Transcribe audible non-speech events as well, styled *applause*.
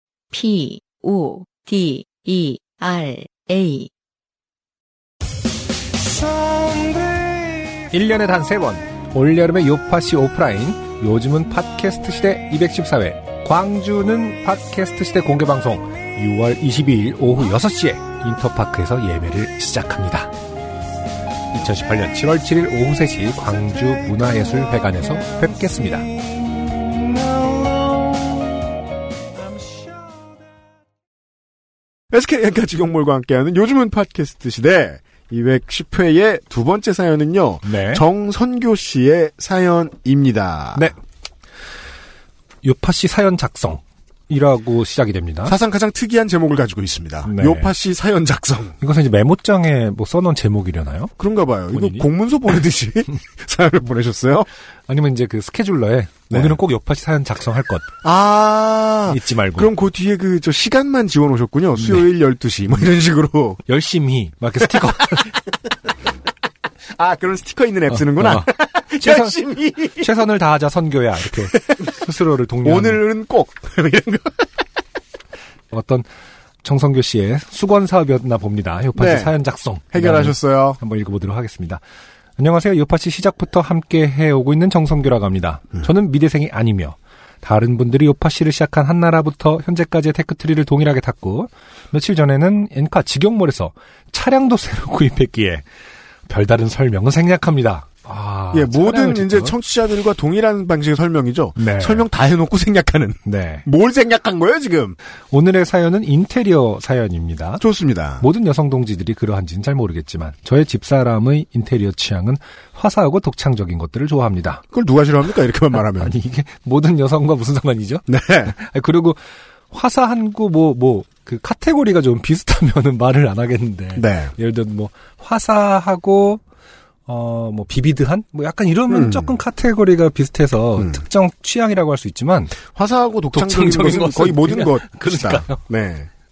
P, O, D, E, R, A. 1년에 단 3번 올여름의 요파시 오프라인 요즘은 팟캐스트 시대 214회 광주는 팟캐스트 시대 공개방송 6월 22일 오후 6시에 인터파크에서 예매를 시작합니다 2018년 7월 7일 오후 3시 광주 문화예술회관에서 뵙겠습니다 네. SK 엔카 직영몰과 함께하는 요즘은 팟캐스트 시대 210회의 두 번째 사연은요. 네. 정선교 씨의 사연입니다. 네. 요파시 사연 작성이라고 시작이 됩니다 사상 가장 특이한 제목을 가지고 있습니다. 네. 요파 씨 사연 작성. 이것은 이제 메모장에 뭐 써놓은 제목이려나요? 그런가 봐요. 본인이? 이거 공문서 *laughs* 보내듯이 사연을 보내셨어요? 아니면 이제 그 스케줄러에 네. 오늘은 꼭 요파시 사연 작성할 것 아. 잊지 말고 그럼 그 뒤에 그 저 시간만 지원 오셨군요. 네. 수요일 12시 뭐 이런 식으로. 열심히 막 이렇게 스티커 *laughs* 아, 그런 스티커 있는 앱 쓰는구나. 어. 최선, 열심히. 최선을 다하자 선교야 이렇게 스스로를 독려하는 오늘은 꼭 *laughs* 이런 거. 어떤 정성교 씨의 수건 사업이었나 봅니다. 요파시 네. 사연 작성 해결하셨어요. 한번 읽어보도록 하겠습니다. 안녕하세요. 요파시 시작부터 함께 해오고 있는 정성규라고 합니다. 음. 저는 미대생이 아니며 다른 분들이 요파시를 시작한 한나라부터 현재까지의 테크트리를 동일하게 탔고 며칠 전에는 엔카 직영몰에서 차량도 새로 구입했기에 별다른 설명은 생략합니다. 아, 예, 차량을 모든 직접- 이제 청취자들과 동일한 방식의 설명이죠. 네. 설명 다 해놓고 *laughs* 생략하는. 네. 뭘 생략한 거예요, 지금? 오늘의 사연은 인테리어 사연입니다. 좋습니다. 모든 여성 동지들이 그러한지는 잘 모르겠지만 저의 집사람의 인테리어 취향은 화사하고 독창적인 것들을 좋아합니다. 그걸 누가 싫어합니까? *laughs* 이렇게만 말하면. 아니 이게 모든 여성과 무슨 상관이죠? *laughs* 네. 아니, 그리고 화사한 거 뭐 뭐 그 카테고리가 좀 비슷하면은 *laughs* 말을 안 하겠는데 네. 예를 들면 뭐 화사하고 어 뭐 비비드한 뭐 약간 이러면 음. 조금 카테고리가 비슷해서 음. 특정 취향이라고 할 수 있지만 화사하고 독창적인, 것은 독창적인 것은 거의 모든 그냥- 것이다. 그러니까요. 네.